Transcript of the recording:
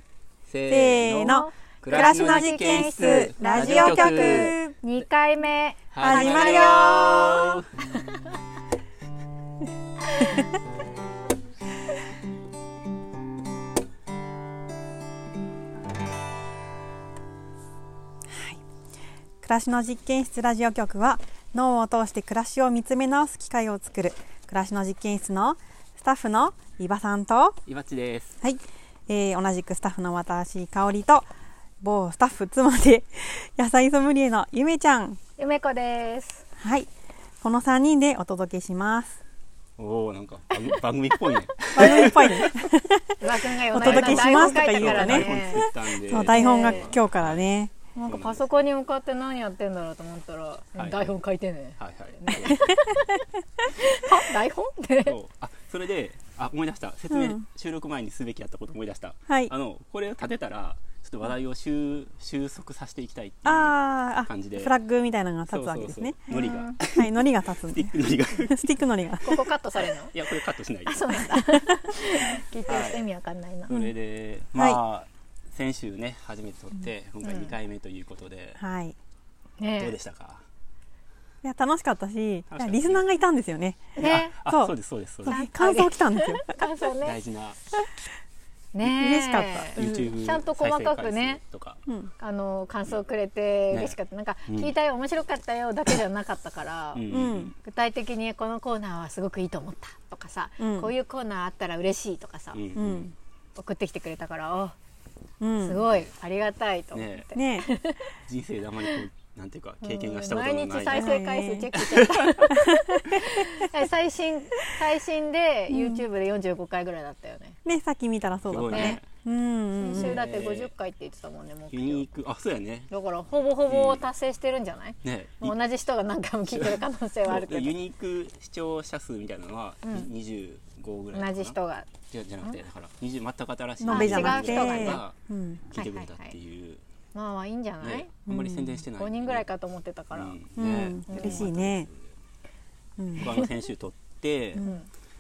せーの暮らしの実験室ラジオ局二回目始まるよー暮らしの実験室ラジオ局は脳を通して暮らしを見つめ直す機会を作る暮らしの実験室のスタッフの伊庭さんと、はイバチですいえー同じくスタッフの私香織と某スタッフ妻で 野菜ソムリエのゆめちゃん、梅 子ですはい、この3人でお届けします。おおなんか番 組番組っぽいね番組っぽ いね宇和くんが夜おな夜届なけしますとか言うと台本ね書い台た本作っからたんでそう台本が今日からねなんかパソコンに向かって何やってんだろうと思ったら、い台本書いて ねはいはいは台本ってそうあそれであ思い出した説明、うん収録前にすべきやったこと思い出した、はいあのこれを立てたらちょっと話題を収収束させていきたいっていうあーあ感じでフラッグみたいなのが立つわけですねそうそうそうノリがはいのりが立つんステでィックノリが い スティックのりが ここカットされるのやこれカットしないであすそうなんだ聞いてる人意味わかんないな、それで、まあ、先週ね初めて撮って今回うん2回目ということで、はいねどうえでしたかいや楽しかったし楽しかったリスナーがいたんですよねねあそそううですそうですそうそでうすなんか感想来たんですよ感想ね大事なねえ嬉しかったうん YouTube ちゃんと細か再くね生回数とかうんあの感想くれて嬉しかった、なんかうん聞いたよ、面白かったよだけじゃなかったから、うんうん具体的にこのコーナーはすごくいいと思ったとかさ、うんこういうコーナーあったら嬉しいとかさ、うんううんん送ってきてくれたからあうんすごいありがたいと思って、ねえ人生であまりこうなんていうか経験がしたことの毎ない日再ね生回数チェックしちゃった、 最新最新で YouTube で45回ぐらいだったよね、ねさっき見たらそうすだっごいたねねうんうん先週だってね50回って言ってたもんねユ目ニ標ークあそうやねだからほぼほぼ達成してるんじゃない、ねもう同じ人が何回も聞いてる可能性はあるけユどニーク視聴者数みたいなのはん25ぐらいかな同じ人がじゃじゃなくてだから20全く新しいのべじゃなくて人がうん聞いてくれたっていうまあまあいいんじゃない、ねあんまり宣伝してない5人ぐらいかと思ってたから、うねん嬉しいねうん僕あの先週撮ってん